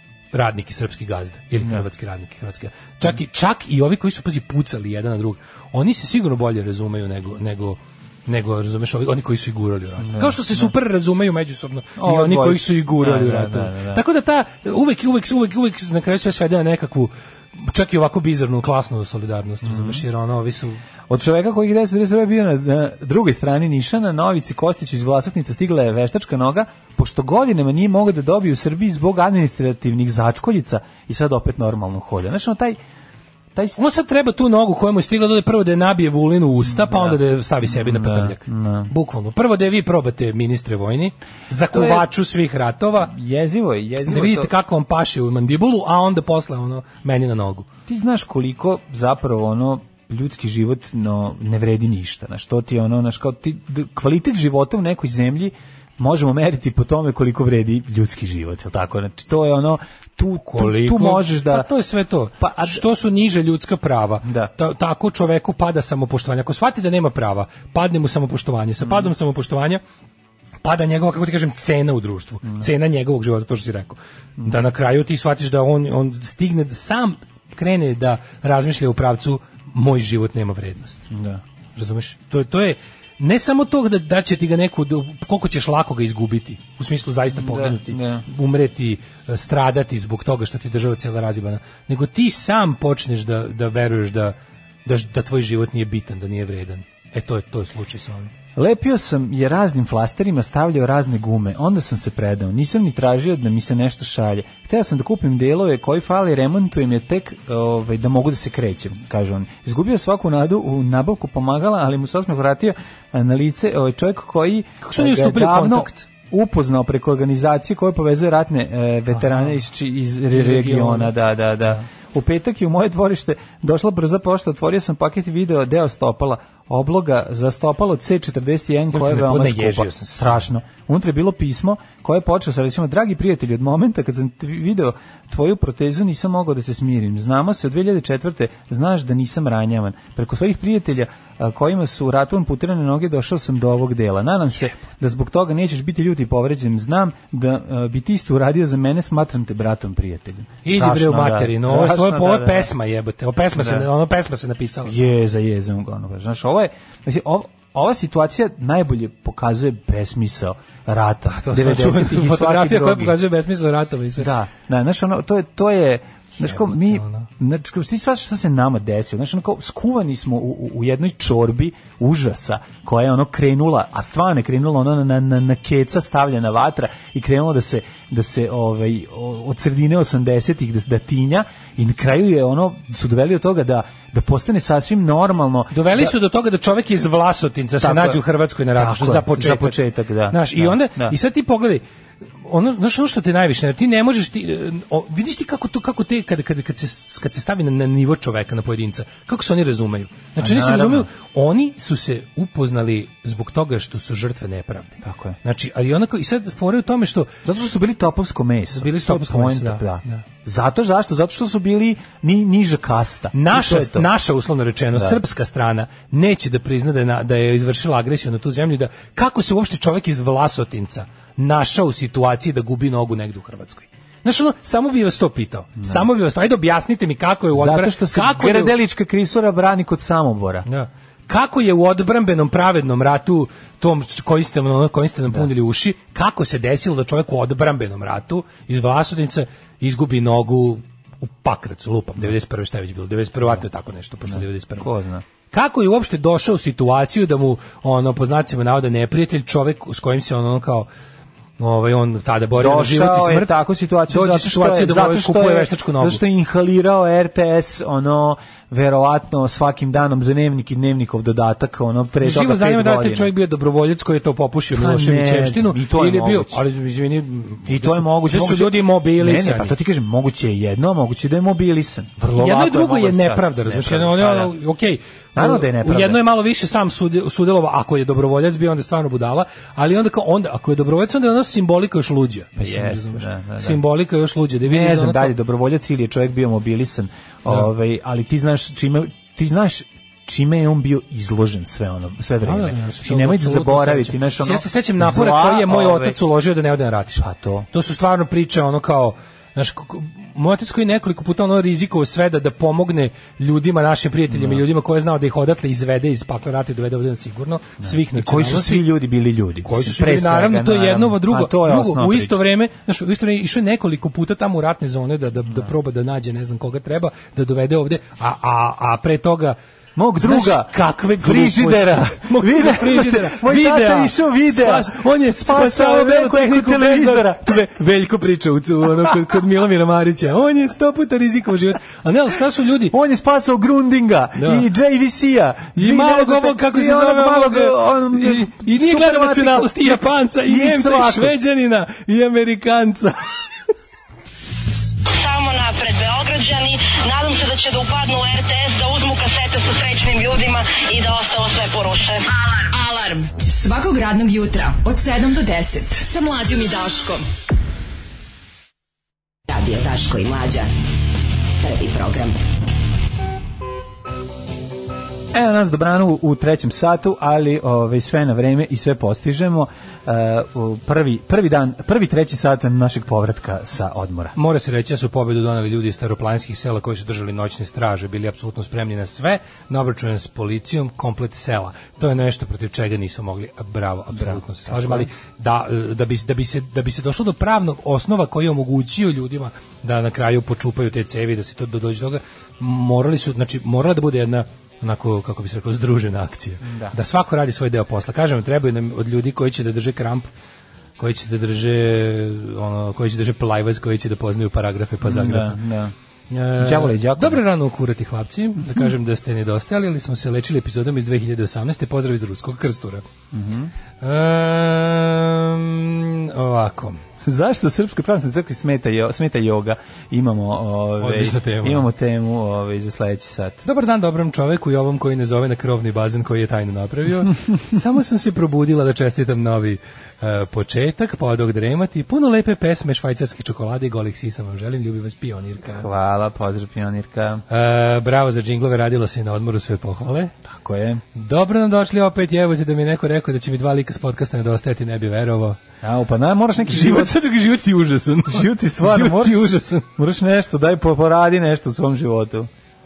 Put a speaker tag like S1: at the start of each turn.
S1: radnik i srpski gazda ili hrvatski radnik i hrvatski gazda. Čak i, čak i ovi koji su pazi pucali jedan na drugog, oni se sigurno bolje razumeju nego, nego nego razumeš ovi oni koji su i gurali u rat. Kao što se super razumeju međusobno i
S2: Ova
S1: oni
S2: dvojica.
S1: koji su i gurali
S2: Da,
S1: u
S2: da,
S1: ratu.
S2: da, da, da.
S1: Tako da ta uvek uvek uvek uvek na kraju sve svede na nekakvu čak i ovako bizarnu klasnu solidarnost, razumeš, jer ono ovi su
S2: Od čoveka koji je 10 je bio na, na drugoj strani Nišana, na Novici Kostiću iz Vlasatnice stigla je veštačka noga, pošto godinama nije mogao da dobije u Srbiji zbog administrativnih začkoljica i sad opet normalno hoda. Znači, ono taj, taj
S1: On Ono sad treba tu nogu koja mu je stigla da ode prvo da je nabije vulinu u usta, pa onda da je stavi sebi na patrljak. Bukvalno. Prvo da je vi probate ministre vojni, za
S2: To je-
S1: kuvaču svih ratova,
S2: jezivo je, jezivo
S1: da
S2: je
S1: vidite
S2: to.
S1: kako vam paše u mandibulu, a onda posle ono meni na nogu.
S2: ti znaš koliko zapravo ono ljudski život no, ne vredi ništa. Znaš, to ti je ono, znaš, kao ti, d- kvalitet života u nekoj zemlji možemo meriti po tome koliko vredi ljudski život, jel tako? Znači, to je ono, tu, tu,
S1: koliko
S2: tu možeš da...
S1: pa to je sve to pa što su niže ljudska prava ta- tako čoveku pada samopoštovanje ako shvati da nema prava padne mu samopoštovanje sa padom samopoštovanja pada njegova kako ti kažem cena u društvu cena njegovog života to što si rekao da na kraju ti shvatiš da on on stigne da sam krene da razmišlja u pravcu moj život nema vrednost
S2: da
S1: razumeš to je to je ne samo to da, da će ti ga neku, koliko ćeš lako ga izgubiti, u smislu zaista poginuti, umreti, e, stradati zbog toga što ti država cijela razjebana, nego ti sam počneš da, da veruješ da, da, ž- da tvoj život nije bitan, da nije vredan. E to je, to je slučaj sa ovim.
S2: Lepio sam je raznim flasterima, stavljao razne gume, onda sam se predao. Nisam ni tražio da mi se nešto šalje. Hteo sam da kupim delove koji fali, remontujem je tek ovaj, da mogu da se krećem, kaže on. Izgubio svaku nadu u nabavku pomagala, ali mu se osmeh vratio eh, na lice ovaj čovjek koji
S1: Kako su oni
S2: eh, ga je
S1: ustupili u
S2: davno
S1: kontakt?
S2: upoznao preko organizacije koja povezuje ratne eh, veterane iz, či- iz re- regiona, da, da, da. U petak je u moje dvorište došla brza pošta, otvorio sam paket i video deo stopala, obloga za stopalo C41 koja je
S1: ne
S2: veoma
S1: podnaježio
S2: skupa.
S1: sam se.
S2: Strašno. Unutra je bilo pismo koje je počelo sa recimo, dragi prijatelji, od momenta kad sam ti video tvoju protezu nisam mogao da se smirim. Znamo se od 2004. znaš da nisam ranjavan. Preko svojih prijatelja a, kojima su ratom putirane noge došao sam do ovog dela. Nadam se da zbog toga nećeš biti ljuti i povređen. Znam da a, bi ti isto uradio za mene, smatram te bratom prijateljem.
S1: Idi
S2: Strašno,
S1: bre u
S2: da.
S1: materinu, ovo je
S2: Strašno,
S1: tvoje- ovo
S2: da,
S1: je
S2: da.
S1: pesma jebote, ovo pesma se,
S2: Da.
S1: ono pesma se napisala. sama.
S2: Je, za jezom uglavnom. kažem. Znaš, ovo je, mislim, ov- ova situacija najbolje pokazuje besmisao rata.
S1: To su
S2: 90-ih i
S1: čuvene
S2: svaki
S1: fotografije koje
S2: drugi.
S1: pokazuju besmisao ratova i sve.
S2: Da, da, znaš, ono, to je, to je, znaš, kao mi,
S1: ono.
S2: znaš, kao, ti shvataš šta se nama desilo, znaš, ono, kao, skuvani smo u, u- u jednoj čorbi užasa koja je, ono, krenula, a stvarno je krenula, ono, na, na, na keca stavljena vatra i krenula da se, da se, ovaj, o- od sredine 80-ih, da, se- da tinja i na kraju je, ono, su doveli do toga da, da postane sasvim normalno.
S1: Doveli
S2: da-
S1: su do toga da čovek iz Vlasotinca se
S2: Tako
S1: nađe
S2: je.
S1: u Hrvatskoj na ratištu
S2: Tako je,
S1: za početak.
S2: za početak, da.
S1: Znaš, i
S2: Da,
S1: onda
S2: da.
S1: i sad ti pogledaj ono znaš ono što te najviše nervira, ti ne možeš ti e, o, vidiš ti kako to kako te kad kad kad se kad se stavi na, na nivo čoveka na pojedinca kako se oni razumeju
S2: A,
S1: znači oni se
S2: Pa naravno.
S1: razumeju oni su se upoznali zbog toga što su žrtve nepravde
S2: Tako je.
S1: znači ali onako i sad fore u tome što
S2: Zato što su bili topovsko meso.
S1: Bili su
S2: To je
S1: topovsko meso,
S2: poenta,
S1: da, da.
S2: Zato zašto? Zato što su bili ni, niža kasta. I
S1: naša,
S2: to je to.
S1: naša uslovno rečeno,
S2: Da.
S1: srpska strana neće da prizna da je, na- da je izvršila agresiju na tu zemlju, i da kako se uopšte čovjek iz Vlasotinca našao u situaciji da gubi nogu negdje u Hrvatskoj. Znaš, ono, samo bi vas to pitao. Samo bi vas to, ajde objasnite mi kako je u odbra-
S2: Zato što se
S1: kako je u-
S2: Gradelička krisura brani kod Samobora.
S1: da. Kako je u odbrambenom pravednom ratu tom s- koji ste, ono, koji ste nam punili uši, kako se desilo da čovjek u odbrambenom ratu iz Vlasodnice izgubi nogu u Pakracu, lupam, 91. šta je već bilo, 91. vato je tako nešto, pošto je 91.
S2: Ko zna.
S1: Kako je uopšte došao u situaciju da mu, ono, po znacima navoda, neprijatelj, čovjek s kojim se on, ono, kao, ovaj, on tada borio na život
S2: Došao
S1: i
S2: je
S1: smrt,
S2: tako situaciju
S1: dođe
S2: zato
S1: u
S2: što
S1: situaciju
S2: je,
S1: da mu
S2: zato
S1: ovaj
S2: što
S1: kupuje
S2: je,
S1: veštačku nogu.
S2: zato što je inhalirao RTS ono verovatno svakim danom dnevnik i dnevnikov dodatak ono pre toga
S1: Živo zanima
S2: pet
S1: da li je taj
S2: godina.
S1: čovjek bio dobrovoljac koji je to popušio
S2: Pa
S1: Miloševićevštinu
S2: ne, i to je
S1: ili je bio,
S2: moguće.
S1: ali izvini,
S2: I
S1: gde
S2: to je
S1: su-
S2: moguće.
S1: gde su
S2: moguće-
S1: ljudi
S2: Ne, ne,
S1: mobilisani.
S2: pa to ti kažem, moguće je jedno, a moguće da je mobilisan. Vrlo
S1: jedno
S2: lako
S1: i drugo je
S2: moguće.
S1: nepravda, razumiješ, jedno je
S2: Nepravda,
S1: ono,
S2: pa da.
S1: okej,
S2: Naravno da je
S1: u-
S2: nepravda.
S1: U jedno je malo više sam sud, sudelovao, ako je dobrovoljac bio, onda je stvarno budala, ali onda, kao, onda ako je dobrovoljac, onda je ono simbolika još luđa. Mislim,
S2: Pa Jeste,
S1: razumeš?
S2: da, da, da.
S1: Simbolika još luđa. Da vidiš
S2: Ne
S1: ono
S2: znam
S1: kao-
S2: dalje dobrovoljac ili je čovjek bio mobilisan, ovaj, ali ti znaš čime ti znaš čime je on bio izložen sve ono sve
S1: Da,
S2: vreme.
S1: da, da, ja se
S2: I nemojte
S1: apsolutno
S2: zaboraviti
S1: sećam.
S2: znaš ono.
S1: Ja se sećam napora
S2: zla,
S1: koji je moj
S2: ovaj,
S1: otac uložio da ne ode na ratište. Pa to. To su stvarno priče ono kao znaš k- k- moj otac koji je nekoliko puta ono rizikovao sve da, da pomogne ljudima, našim prijateljima, i ljudima koje je znao da ih odatle izvede iz pakla rata i dovede ovdje na sigurno, svih
S2: i koji su
S1: nacionalnosti.
S2: svi ljudi bili ljudi.
S1: Znači, koji su
S2: Mislim,
S1: svi
S2: pre
S1: bili,
S2: svega,
S1: naravno to je jedno
S2: naravno.
S1: ovo drugo,
S2: A to je
S1: drugo
S2: osnovna
S1: u
S2: priča.
S1: isto vreme znaš u isto vreme išao je nekoliko puta tamo u ratne zone da da, da proba da nađe ne znam koga treba da dovede ovde a a a pre toga
S2: Mog
S1: znaš
S2: druga,
S1: kakve
S2: frižidera.
S1: gluposti. mog
S2: Vi
S1: druga
S2: ne znate,
S1: frižidera
S2: moj
S1: videa.
S2: tata je išao videa.
S1: Spas- on je
S2: Spasao je
S1: spasao belu
S2: neku
S1: tehniku
S2: televizora.
S1: bez- Ve- veljko priča u u ono kod, kod Milomira Marića on je sto puta rizikovao život a ne ali šta su ljudi
S2: On je spasao Grundinga
S1: Da.
S2: i JVC-a.
S1: I
S2: Vi ono ne
S1: malog
S2: znate-
S1: ovog, kako
S2: i
S1: se zove,
S2: onog malog,
S1: ovog,
S2: on-
S1: i, i nije gledao
S2: supermatiku.
S1: nacionalnost i Japanca, i
S2: I
S1: Njemca, i
S2: svakog.
S1: Šveđanina, i Amerikanca.
S3: Samo napred Beograđani, nadam se da će da upadnu u RTS, da uzmu kasete sa srećnim ljudima i da ostalo sve poruše. Alarm! Alarm!
S4: Svakog radnog jutra od 7 do 10. Sa mlađom i Daškom.
S5: Radio Daško i Mlađa. Prvi program.
S2: Evo nas dobrano u- u trećem satu, ali ove, sve na vreme i sve postižemo. E, u prvi, prvi dan, prvi treći sat našeg povratka sa odmora.
S1: Mora se reći da su pobedu doneli ljudi iz staroplanskih sela koji su držali noćne straže, bili apsolutno spremni na sve, na obračun s policijom, komplet sela. To je nešto protiv čega nisu mogli. A Bravo, apsolutno se slažem, ali da, e, da, bi, da, bi se, da bi se došlo do pravnog osnova koji je omogućio ljudima da na kraju počupaju te cevi, da se to da dođe do toga, morali su, znači morala da bude jedna onako, kako bi se reklo, združena akcija.
S2: Da.
S1: da svako radi svoj deo posla. Kažem, vam, trebaju nam od ljudi koji će da drže kramp, koji će da drže ono, koji će da drže plajvaz, koji će da poznaju paragrafe pa zagrafe.
S2: Da,
S1: E,
S2: Đavole i đakone.
S1: Dobro rano ukurati hlapci, da kažem da ste nedostajali, ali smo se lečili epizodom iz 2018. Pozdrav iz Ruskog krstura.
S2: Mhm.
S1: Ehm, ovako.
S2: Zašto Srpskoj pravoslavnoj crkvi smeta, jo, smeta joga? Imamo, ove,
S1: Odlična tema.
S2: imamo temu ove, za sledeći sat.
S1: Dobar dan dobrom čoveku i ovom koji ne zove na krovni bazen koji je tajno napravio. Samo sam se probudila da čestitam novi e, početak, pa odog dremati. Puno lepe pesme, švajcarske čokolade i golih sisa vam želim. Ljubi vas pionirka.
S2: Hvala, pozdrav pionirka.
S1: E, bravo za džinglove, radilo se i na odmoru sve pohvale.
S2: Tako je.
S1: Dobro nam došli opet, jebote da mi je neko rekao da će mi dva lika s podcasta nedostajati, ne bi verovao.
S2: A, pa na, moraš neki
S1: Život-
S2: život...
S1: život ti užasan.
S2: Život ti stvarno,
S1: Život ti
S2: moraš,
S1: užasan.
S2: moraš nešto, daj po- poradi nešto u svom životu.